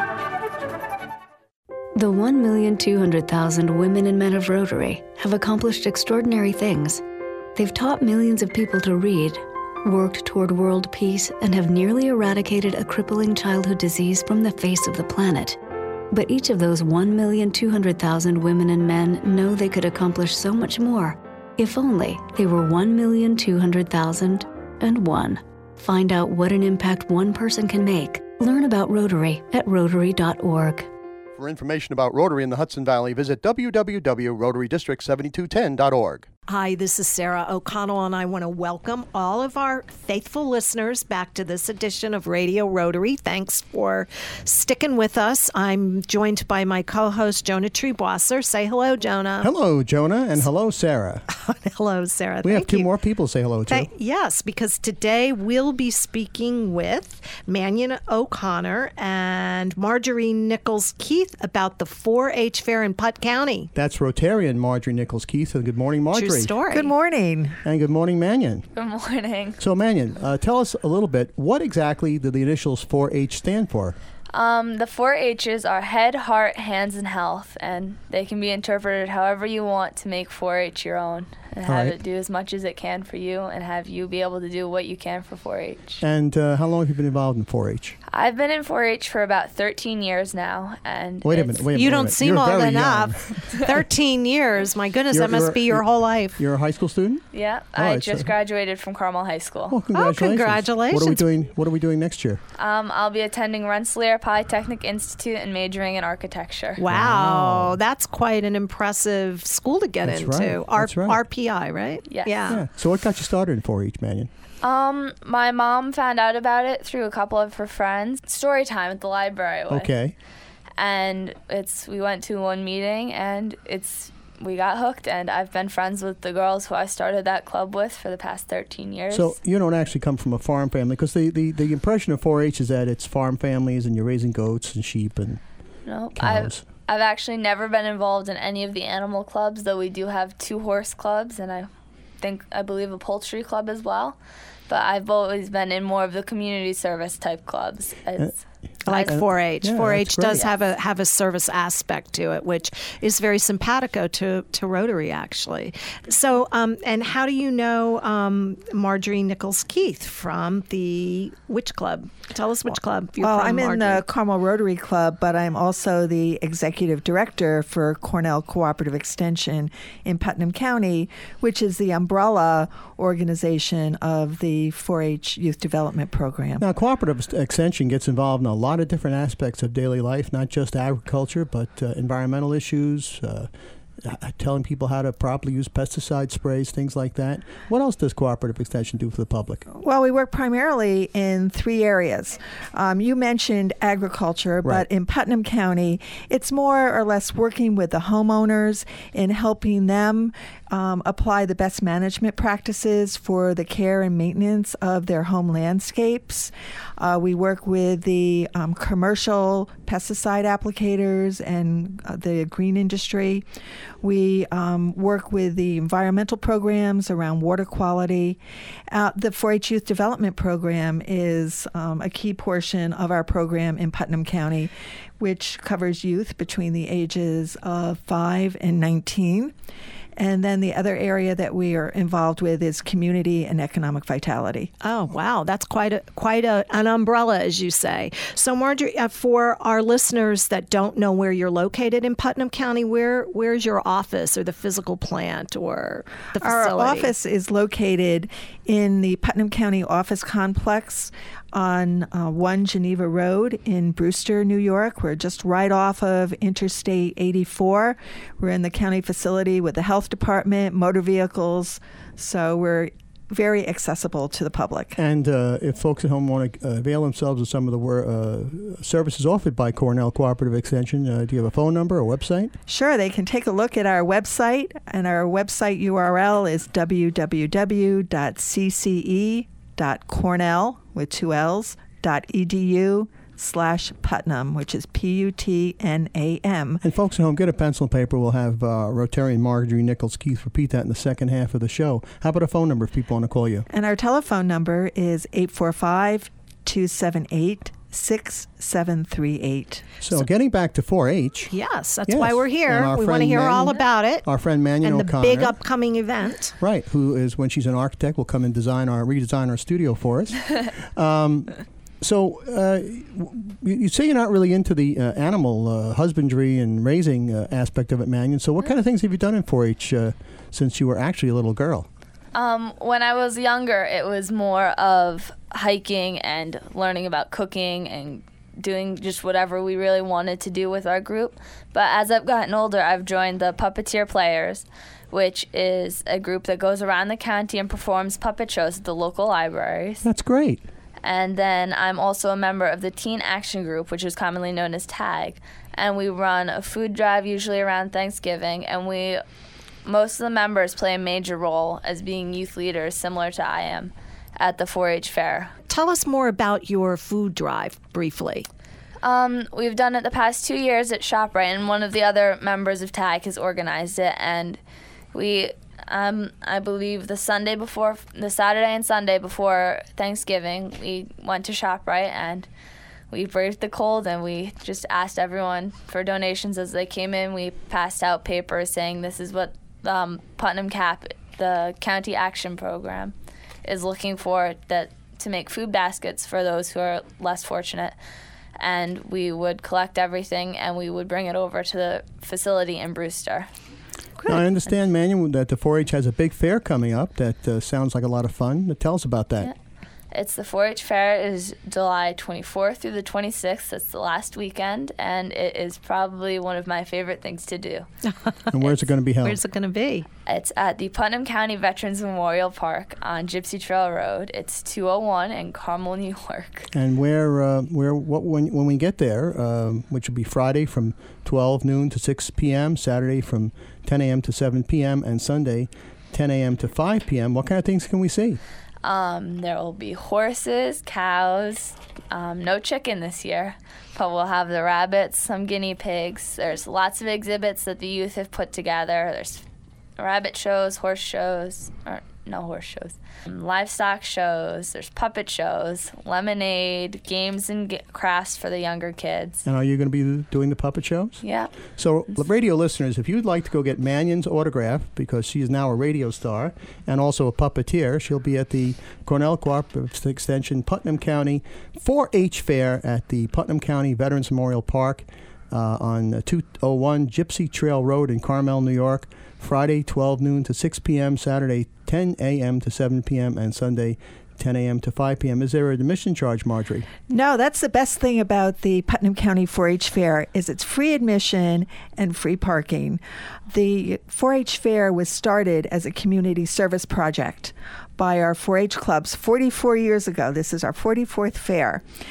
The 1,200,000 women and men of Rotary have accomplished extraordinary things. They've taught millions of people to read worked toward world peace, and have nearly eradicated a crippling childhood disease from the face of the planet. But each of those 1,200,000 women and men know they could accomplish so much more if only they were 1,200,001. Find out what an impact one person can make. Learn about Rotary at Rotary.org. For information about Rotary in the Hudson Valley, visit www.rotarydistrict7210.org. Hi, this is Sarah O'Connell, and I want to welcome all of our faithful listeners back to this edition of Radio Rotary. Thanks for sticking with us. I'm joined by my co host, Jonah Triebwasser. Say hello, Jonah. Hello, Jonah, and hello, Sarah. hello, Sarah. We Thank have two you. more people say hello to. yes, because today we'll be speaking with Manion O'Connor and Marjorie Nichols Keith about the 4 H fair in Putt County. That's Rotarian Marjorie Nichols Keith. And good morning, Marjorie. True story. Good morning. And good morning, Manion. Good morning. So, Manion, uh, tell us a little bit. What exactly do the initials 4-H stand for? Um, the four H's are head, heart, hands, and health, and they can be interpreted however you want to make 4-H your own and have right. it do as much as it can for you and have you be able to do what you can for 4-H. And uh, how long have you been involved in 4-H? I've been in 4-H for about 13 years now, and Wait a minute. Wait a minute. You wait don't minute. seem You're long enough. young. 13 years. My goodness, You're- that must be your whole life. You're a high school student? Yeah, All I just so- graduated from Carmel High School. Oh, congratulations. What are we doing? What are we doing next year? Um, I'll be attending Rensselaer Polytechnic Institute and majoring in architecture. Wow, that's quite an impressive school to get That's into. right. R- That's right. RPI, right? Yes. Yeah. Yeah. So, what got you started in 4-H, Manion? Um, my mom found out about it through a couple of her friends. Story time at the library. with. Okay. And it's we went to one meeting and it's we got hooked and I've been friends with the girls who I started that club with for the past 13 years. So you don't actually come from a farm family because the, the, the impression of 4-H is that it's farm families and you're raising goats and sheep and nope. cows. I've I've actually never been involved in any of the animal clubs, though we do have two horse clubs and I think I believe a poultry club as well. But I've always been in more of the community service type clubs. It's, Like 4-H. Yeah, 4-H does great. have a have a service aspect to it, which is very simpatico to, to Rotary, actually. So, um, and how do you know um, Marjorie Nichols Keith from the Witch club? Tell us which club you're well, from. I'm in Marjorie. the Carmel Rotary Club, but I'm also the executive director for Cornell Cooperative Extension in Putnam County, which is the umbrella organization of the 4 H Youth Development Program. Now, cooperative extension gets involved in a lot of different aspects of daily life, not just agriculture, but uh, environmental issues, uh, uh, telling people how to properly use pesticide sprays, things like that. What else does cooperative extension do for the public? Well, we work primarily in three areas. Um, you mentioned agriculture, Right. but in Putnam County, it's more or less working with the homeowners in helping them um, apply the best management practices for the care and maintenance of their home landscapes. Uh, we work with the um, commercial pesticide applicators and uh, the green industry. We um, work with the environmental programs around water quality. Uh, the 4 H Youth Development Program is um, a key portion of our program in Putnam County, which covers youth between the ages of 5 and 19. And then the other area that we are involved with is community and economic vitality. Oh wow, that's quite a quite a, an umbrella, as you say. So, Marjorie, uh, for our listeners that don't know where you're located in Putnam County, where where's your office or the physical plant or the facility? Our office is located in the Putnam County Office Complex on uh, 1 Geneva Road in Brewster, New York. We're just right off of Interstate 84. We're in the county facility with the health health department, motor vehicles. So we're very accessible to the public. And uh, if folks at home want to uh, avail themselves of some of the wor- uh, services offered by Cornell Cooperative Extension, uh, do you have a phone number or website? Sure, they can take a look at our website, and our website URL is www.cce.cornell with two L's dot edu slash Putnam, which is P U T N A M. And folks at home, get a pencil and paper. We'll have uh, Rotarian Marjorie Nichols Keith repeat that in the second half of the show. How about a phone number if people want to call you? And our telephone number is 845 278 6738. So, getting back to 4-H, Yes, that's Yes, why we're here. We want to friend hear all about it our friend Manion and the O'Connor, big upcoming event. right, who is when she's an architect, will come and design our redesign our studio for us. um, so uh, you, you say you're not really into the uh, animal uh, husbandry and raising uh, aspect of it, Manion. So what kind of things have you done in 4-H uh, since you were actually a little girl? Um, when I was younger, it was more of hiking and learning about cooking and doing just whatever we really wanted to do with our group. But as I've gotten older, I've joined the Puppeteer Players, which is a group that goes around the county and performs puppet shows at the local libraries. That's great. And then I'm also a member of the Teen Action Group, which is commonly known as TAG. And we run a food drive usually around Thanksgiving, and we most of the members play a major role as being youth leaders, similar to I am, at the 4-H fair. Tell us more about your food drive briefly. Um, we've done it the past two years at ShopRite, and one of the other members of TAG has organized it. And we, um, I believe, the Sunday before, the Saturday and Sunday before Thanksgiving, we went to ShopRite and we braved the cold and we just asked everyone for donations as they came in. We passed out papers saying this is what um, Putnam Cap, the county action program, is looking for that to make food baskets for those who are less fortunate and we would collect everything and we would bring it over to the facility in Brewster. Now, I understand, Manion, that the 4-H has a big fair coming up. That uh, sounds like a lot of fun. Tell us about that. Yeah. It's the 4-H fair is July 24th through the 26th. That's the last weekend, and it is probably one of my favorite things to do. And where's it going to be held? Where's it going to be? It's at the Putnam County Veterans Memorial Park on Gypsy Trail Road. It's 201 in Carmel, New York. And where, uh, where, what, when, when we get there, um, which will be Friday from 12 noon to 6 p.m., Saturday from 10 a.m. to 7 p.m., and Sunday 10 a.m. to 5 p.m., what kind of things can we see? Um, there will be horses, cows, um, no chicken this year, but we'll have the rabbits, some guinea pigs. There's lots of exhibits that the youth have put together. There's rabbit shows, horse shows, or no horse shows, um, livestock shows. There's puppet shows, lemonade, games and g- crafts for the younger kids. And are you going to be doing the puppet shows? Yeah. So, radio listeners, if you'd like to go get Manion's autograph, because she is now a radio star and also a puppeteer, she'll be at the Cornell Cooperative Extension Putnam County 4 H Fair at the Putnam County Veterans Memorial Park uh, on uh, 201 Gypsy Trail Road in Carmel, New York. Friday, 12 noon to 6 p.m., Saturday, 10 a.m. to 7 p.m., and Sunday, 10 a.m. to 5 p.m. Is there an admission charge, Marjorie? No, that's the best thing about the Putnam County 4-H Fair is it's free admission and free parking. The 4-H Fair was started as a community service project by our 4-H clubs 44 years ago. This is our 44th fair.